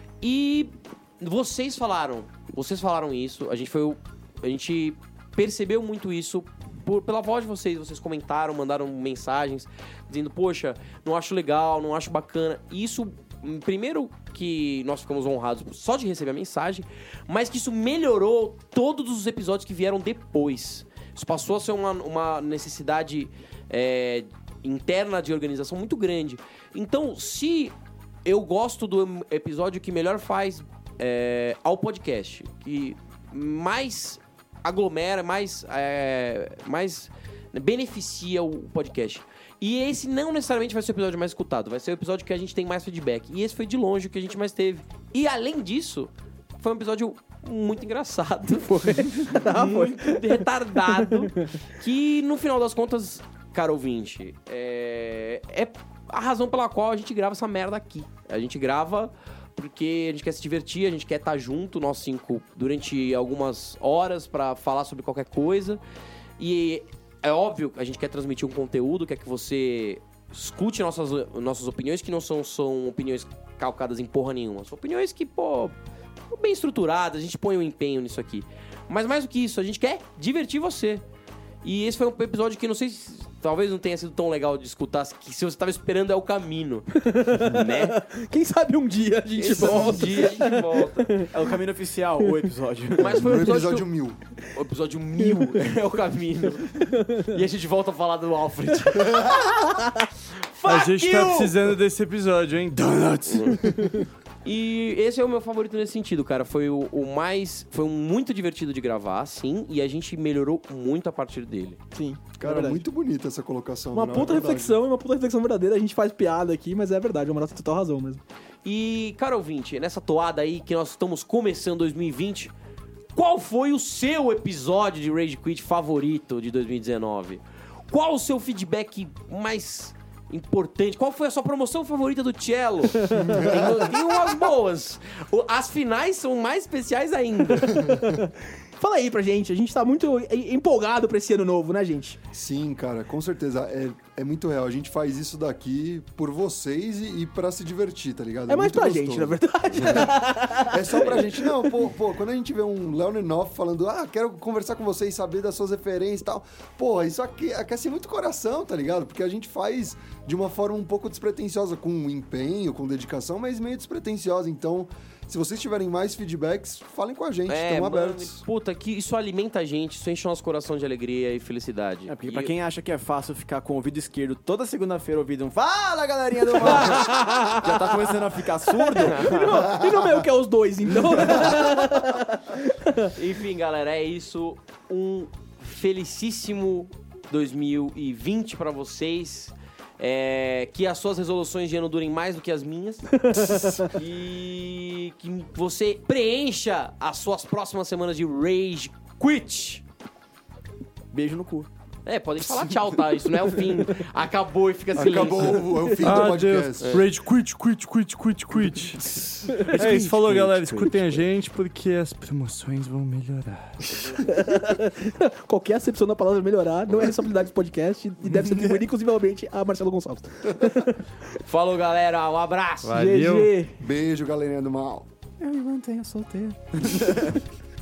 E vocês falaram, vocês falaram isso, a gente foi o- a gente percebeu muito isso por- pela voz de vocês, vocês comentaram, mandaram mensagens dizendo, poxa, não acho legal, não acho bacana. E isso hum, primeiro que nós ficamos honrados só de receber a mensagem, mas que isso melhorou todos os episódios que vieram depois. Isso passou a ser uma, uma necessidade é, interna de organização muito grande. Então, se eu gosto do em- episódio que melhor faz é, ao podcast, que mais aglomera, mais, é, mais beneficia o podcast. E esse não necessariamente vai ser o episódio mais escutado, vai ser o episódio que a gente tem mais feedback. E esse foi de longe o que a gente mais teve. E além disso, foi um episódio muito engraçado. Foi. muito retardado. Que no final das contas, cara ouvinte, é, é a razão pela qual a gente grava essa merda aqui. A gente grava porque a gente quer se divertir, a gente quer estar junto, nós cinco, durante algumas horas pra falar sobre qualquer coisa. E é óbvio, a gente quer transmitir um conteúdo, quer que você escute nossas, nossas opiniões, que não são, são opiniões calcadas em porra nenhuma. São opiniões que, pô, bem estruturadas, a gente põe um empenho nisso aqui. Mas mais do que isso, a gente quer divertir você. E esse foi um episódio que não sei se. Talvez não tenha sido tão legal de escutar, que se você tava esperando é o caminho. né? Quem sabe um dia a gente Esse é um volta. dia a gente volta. É o caminho oficial, o episódio. Mas foi um No episódio, episódio um. mil. É que- o episódio mil é o caminho. E a gente volta a falar do Alfred. tá A Fuck gente tá you! precisando desse episódio, hein? Donuts! E esse é o meu favorito nesse sentido, cara. Foi o, o mais. Foi um muito divertido de gravar, sim. E a gente melhorou muito a partir dele. Sim. é Cara, verdade. muito bonita essa colocação. Uma não é puta verdade? reflexão, uma puta reflexão verdadeira. A gente faz piada aqui, mas é verdade. O Amaral tem total razão mesmo. E, cara ouvinte, nessa toada aí que nós estamos começando 2020, qual foi o seu episódio de Rage Quit favorito de 2019? Qual o seu feedback mais importante? Qual foi a sua promoção favorita do cello? tem, tem umas boas. O- As finais são mais especiais ainda. Fala aí pra gente. A gente tá muito em- empolgado pra esse ano novo, né, gente? Sim, cara, com certeza. É, é muito real. A gente faz isso daqui por vocês e, e pra se divertir, tá ligado? É mais muito pra gostoso. gente, na verdade. É só pra gente. Não, pô, pô, quando a gente vê um Leoninoff falando, ah, quero conversar com vocês, saber das suas referências e tal. Porra, isso aqui aquece muito o coração, tá ligado? Porque a gente faz de uma forma um pouco despretensiosa, com empenho, com dedicação, mas meio despretensiosa. Então, se vocês tiverem mais feedbacks, falem com a gente, estamos É, mano, abertos. puta, que isso alimenta a gente, isso enche o nosso coração de alegria e felicidade. É, porque E- pra quem acha que é fácil ficar com o ouvido esquerdo toda segunda-feira ouvindo um Fala, galerinha do mal! Já tá começando a ficar surdo? E no- e no meu que é os dois, então. Enfim, galera, é isso. Um felicíssimo 2020 pra vocês. É, que as suas resoluções de ano durem mais do que as minhas. e que você preencha as suas próximas semanas de Rage Quit. Beijo no cu. É, podem falar tchau, tá? Isso não é o fim. Acabou e fica silêncio. Acabou o, o fim do Ah, Deus. podcast. Rage quit, quit, quit, quit, quit. É isso, falou, galera. Escutem a gente porque as promoções vão melhorar. Qualquer acepção da palavra melhorar não é responsabilidade do podcast e deve ser atribuída, inclusive, a Marcelo Gonçalves. Falou, galera. Um abraço. Valeu. GG. Beijo, galerinha do mal. Eu me mantenho solteiro.